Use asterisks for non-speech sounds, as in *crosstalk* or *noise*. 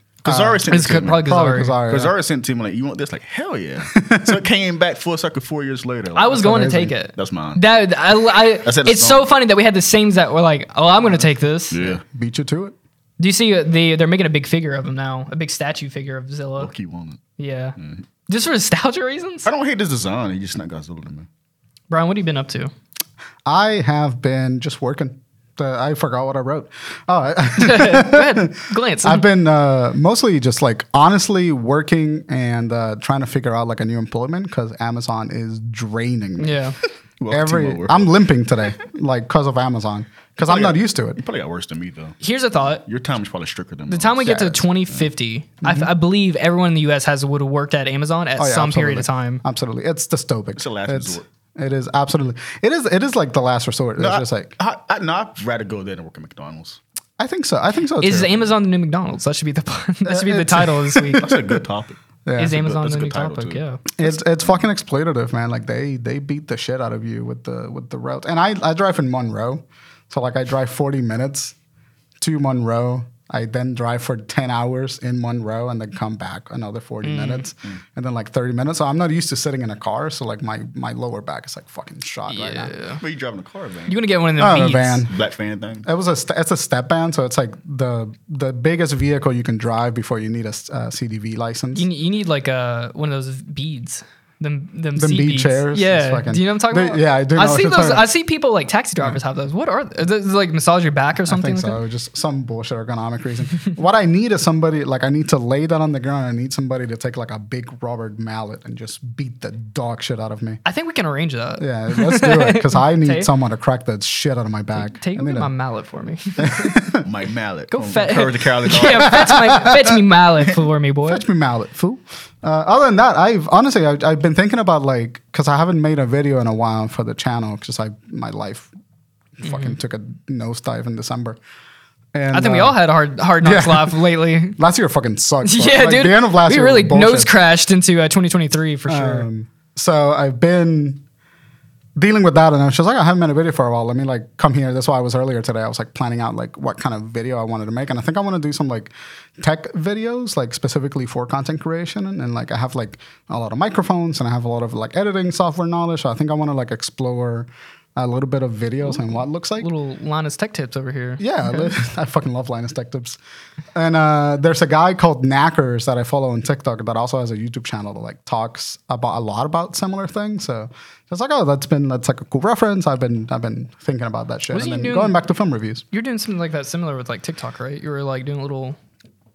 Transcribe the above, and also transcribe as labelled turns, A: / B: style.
A: Kazari sent it
B: Uh, It's
A: to
B: good,
A: me.
B: probably
C: probably uh,
B: Kazari.
C: Kazari. yeah.
A: Kazari sent it to me like, you want this? Like, hell yeah. so it came back full circle four years later. Like,
B: I was going
C: amazing.
B: to take it.
A: That's mine.
B: That I, I,
A: I said
B: it's
A: it's
B: so
A: not-
B: funny that we had the same that were like, oh, I'm gonna take this.
A: yeah.
C: Beat you to it.
B: Do you see uh, the they're making a big figure of him now, a big statue figure of Zilla?
A: Fuck you want it.
B: Yeah,
C: Mm-hmm.
B: just for nostalgia reasons.
A: I don't hate this design. He just not Godzilla to me.
B: Brian, what have you been up
C: *laughs*
B: to?
C: I have been just working. Uh, I forgot what I wrote. Oh, I- *laughs*
B: Glance.
C: I've been uh, mostly just like honestly working and uh, trying to figure out like a new employment because Amazon is draining
B: *laughs*
C: me.
B: yeah,
A: Welcome to
C: Every
A: my world.
C: I'm limping today, like because of Amazon, because I'm
A: Probably
C: not
A: got-
C: used to it.
A: You probably got worse than me though.
B: here's a thought.
A: Your time is probably stricter than
B: The time we get to
C: Yes. Mm-hmm.
B: 2050, I f I I, believe everyone in the U.S. has would have worked at Amazon at
C: Oh, yeah,
B: some period of
C: absolutely.
B: time.
C: Absolutely, it's dystopic. It's
A: the last resort.
C: It is absolutely. It is. It is like the last resort.
A: No,
C: it's
A: I,
C: just like
A: I, I, no, I'd rather go there than work at McDonald's.
C: I think so. I think so.
B: Is
C: too.
B: Amazon the new McDonald's? That should be the *laughs* that should be the
C: it's-
B: title this
C: *laughs*
B: week.
A: That's a good topic.
C: Yeah.
B: Is
C: That's a good-
B: Amazon
A: that's
B: the
A: a
B: new
A: good title,
B: topic?
A: too.
B: Yeah.
C: It's it's fucking exploitative, man. Like they they beat the shit out of you with the with the route. And I I drive in Monroe, so like I drive forty minutes to Monroe. I then drive for ten hours in Monroe and then come back another forty minutes, and then like thirty minutes. So I'm not used to sitting in a car, so like my my lower back is like fucking shot right now.
B: Yeah.
A: But you driving a car, man.
B: You're gonna get one of them.
C: I'm a
B: Beats.
C: van.
A: Black fan *laughs* thing.
C: It was a st- it's a step van, so it's like the the biggest vehicle you can drive before you need a s- uh, CDV license.
B: You, ne- you need like a one of those beads. Them them,
C: Them
B: seat
C: beat
B: beats.
C: chairs,
B: Yeah.
C: it's fucking-
B: do you know what I'm talking
C: They-
B: about?
C: yeah, I do know
B: I
C: what
B: see
C: you're
B: those.
C: talking-
B: I see people like taxi drivers have those. What are they? Is it like massage your back or
C: I
B: something
C: think
B: like
C: so. Just some bullshit ergonomic reason. what I need is somebody like I need to lay that on the ground. I need somebody to take like a big rubber mallet and just beat the dog shit out of me.
B: that? I think we can arrange that.
C: Yeah, let's do it because I need
B: Take-
C: someone to crack that shit out of my back.
B: Take
C: I uh, need
B: me my
C: a-
B: mallet for
C: *laughs*
B: me. *laughs*
A: Mike Mallet.
B: Go
A: from
B: fetch
A: Courage the *laughs* Cowardly Dog.
B: yeah, fetch, my, fetch me mallet for me, boy.
C: Fetch me mallet, fool. Uh, other than that, I've honestly I've, I've been thinking about like because I haven't made a video in a while for the channel because I my life fucking took a nosedive in December. And
B: Mm-hmm. I think we
C: uh,
B: all had a hard hard knocks laugh
C: *laughs*
B: lately.
C: last year fucking
B: *laughs*
C: sucked. bro.
B: yeah,
C: Like,
B: dude.
C: The end of last
B: we
C: year was
B: really
C: bullshit.
B: nose crashed into uh, 2023 for sure.
C: Um, so I've been dealing with that, and I was just like, I haven't made a video for a while. Let me like come here. That's why I was earlier today. I was like planning out like what kind of video I wanted to make, and I think I want to do some like tech videos, like specifically for content creation. And, and like I have like a lot of microphones, and I have a lot of like editing software knowledge. So I think I want to like explore a little bit of videos and what it looks like.
B: Little Linus Tech Tips over here. *laughs*
C: Yeah, li- *laughs* I fucking love Linus Tech Tips. And uh, there's a guy called Knackers that I follow on TikTok that also has a YouTube channel that like talks about a lot about similar things. So it's like, oh, that's been that's like a cool reference. I've been I've been thinking about that shit.
B: Wasn't
C: and
B: he
C: then
B: doing-
C: going back to film reviews.
B: You're doing something like that similar with like TikTok, right? You were like doing a little.